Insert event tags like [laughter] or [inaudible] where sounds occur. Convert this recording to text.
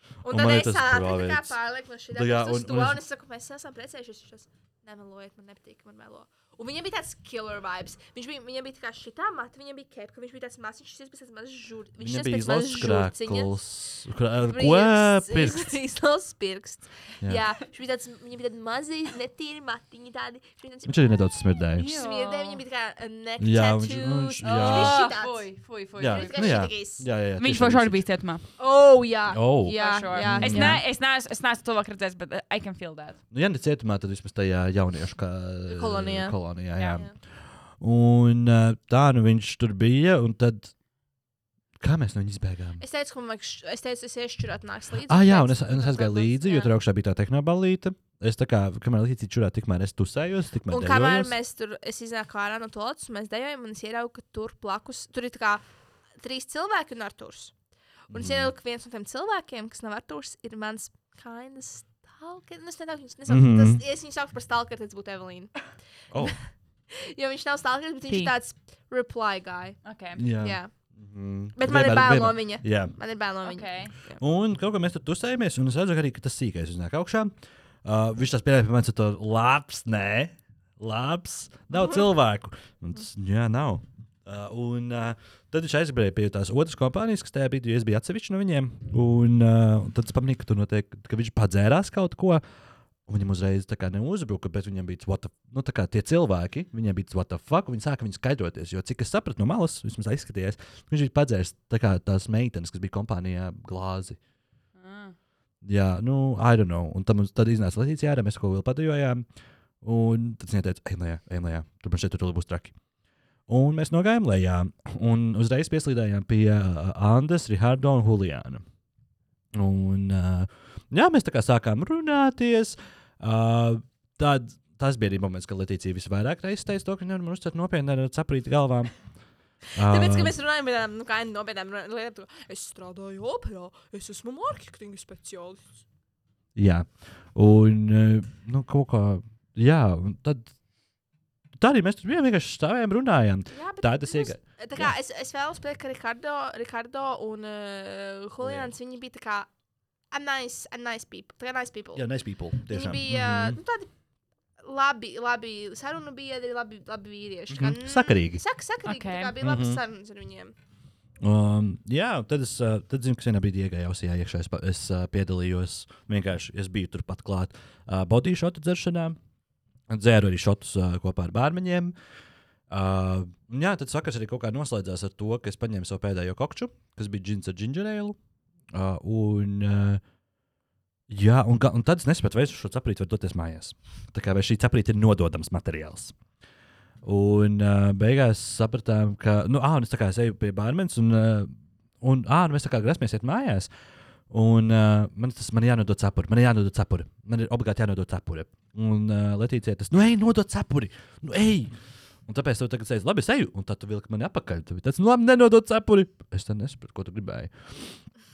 Un Un tad man ir es tas ātri tā kā brālīts. pārlieku no šī Nu jā, dārza uz un- to, un es- un es saku, mēs esam precējušies. Viņš tāds, nemelojiet, man nepatīk, ka man melo. Un viņam bija tāds killer vibes. Viņš bija, viņam bija tā kā šitā mata, viņam bija kepka, viņš bija tāds mazs, viņš izpēc tāds mazs žur. Viņš Viņam izskatās bija pēc mazas izlausts žurciņas. krāklis. Krā- Ko? Pirksts, Pirks. [laughs] Izlauzts pirksts. Jā. Jā, jā viņš bija tāds, viņam bija tāds mazi, netīri matiņi tādi. Viņš bija tāds, Viņš arī nedaudz smirdēja. Jā. smirdēja, viņam bija tā kā nek Jā, tattoos. viņš- nu, viņš- Viņš jā. bija šitāds. Fui, fui, fui. Jā, Viņš nu jā. bija šitīgs. Jā, jā, jā, Viņš tiešām vēl šādi viņš- bija cietumā. Oh, jā. Oh. Jā, jā, Es jā. ne- es neesmu es neesmu to vēl redzējis, bet uh, I can feel that. Nu, ja ne cietumā, tad vismaz tajā jauniešu kā, Kolonijā. kolonijā jā. Un ā, tā nu viņš tur bija, un tad kā mēs no viņa izbēgām? Es teicu, ka man vajag, š- es teicu, es iešu čurāt, nāks līdzi. Ah, jā, un Tāpēc- es, un es aizgāju līdzi, jo tur augšā bija tā tehnobalīta. Es tā kā, kamēr līdzi čurā, tikmēr es tusējos, tikmēr Un kamēr dejojos. mēs tur, es iznāku ārā no toaletes, un mēs dejojam, un es ieraugu, ka tur blakus, tur ir tā kā trīs cilvēki un Arturs. Un es ieraugu, ka viens no tiem cilvēkiem, kas nav Arturs, ir mans kainas stalker. Nu, es nedaudz viņus nesaucu, mm Mhm. -hmm. tas, ja es viņu saucu par stalker, tad tas būtu Evelīna. [laughs] Oh. jo viņš nav stalker, bet viņš ir Tī. tāds reply guy. Okay. Jā. [laughs] Jā. Mhm. Bet man ir Vienmēr- bail no vienmēr- viņa. Jā. Man ir bail no viņa. Okay. Un kaut kā mēs tur tusējamies, un es redzu arī, ka tas sīkais uznāk augšā. Uh, viņš tās pieņēma pie manis ar to labs, nē, labs, nav cilvēku. Un tas, jā, nav. Uh, un uh, tad viņš aizbrauca pie tās otras kompānijas, kas tajā brīdī es biju atsevišķi no viņiem. Un uh, tad es pamanīju, ka tur notiek, ka viņš padzērās kaut ko. un Viņam uzreiz tā kā neuzbruka, bet viņam bija tas, nu, tā kā tie cilvēki, viņiem bija tas, what the fuck, un viņi sāka viņu skaidroties. Jo, cik es sapratu no malas, vismaz aizskatījās, viņš bija padzēris tā kā tās meitenes, kas bija kompānijā glāzi. Ah. Jā, nu, I don't know. Un tam, mums- tad iznāca Latīcija, ārā, mēs kaut ko vēl padojājām. Un tad viņa teica, ej, lejā, ej, lejā. Tur man šeit tur būs traki. Un mēs nogājām lejā. Un uzreiz pieslīdējām pie uh, Andas, Rihardo un Juliāna. Un uh, jā, mēs tā kā sākām runāties. Uh, tad, tas bija arī moments, kad Latīcija visvairāk reizes teica to, ka nevaram uztvert nopietni ar saprīti galvām. Tāpēc, Ah. ka mēs runājam par tādām nu, kā nopietnām ru- lietām, es strādāju operā, es esmu mārketinga speciālists. Jā, un eh, nu, kaut kā. Jā, un tad. Tā arī mēs tur bijām, vienkārši stāvējām, runājām. Jā, bet Tā tas mums- iegā- Tā kā es, es vēlos pateikt, ka Ricardo, Ricardo un uh, Julians, viņi bija tā kā a nice, a nice people. Tā kā nice people. Jā, Mhm. nice people. viņi bija mm. nu, tādi labi, labi sarunu biedri, labi, labi vīrieši. Mhm. Sakarīgi. Sak, sakarīgi. Okay. Ok. Tā kā bija labas Mhm. mm -hmm. sarunas ar viņiem. Um, jā, un tad es eh, tad zinu, ka vienā brīdī iegāju ausijā iekšā. Es, pa- es eh, piedalījos vienkārši, es biju turpat klāt uh, bodīšu atdzeršanā. Dzēru arī šotus uh, kopā ar bērniņiem. Uh, jā, tad sakars arī kaut kā noslēdzās ar to, ka es paņēmu savu pēdējo kokču, kas bija džins ar džingerēlu. Uh, un, uh, jā, un, ga- un tad es nesapratu, vai es uz šo saprītu var doties mājās. Tā kā vai šī saprīta ir nododams materiāls. Un uh, beigās sapratām, ka, nu, ah, un es tā kā es eju pie bārmenes, un, uh, un ah, nu, mēs tā kā grasamies iet mājās. Un uh, man tas man ir jānodod cepuri. Man ir jānodod cepuri. Man ir obligāti jānodod cepuri. Un uh, Latīcija tas, nu, ej, nodod cepuri. Nu, ej! Un tāpēc tev tagad teica, labi, es eju, un tad tu vilki mani apakaļ. Tad tas, nu, labi, nenodod cepuri. Es tam nesapratu, ko tu gribēji.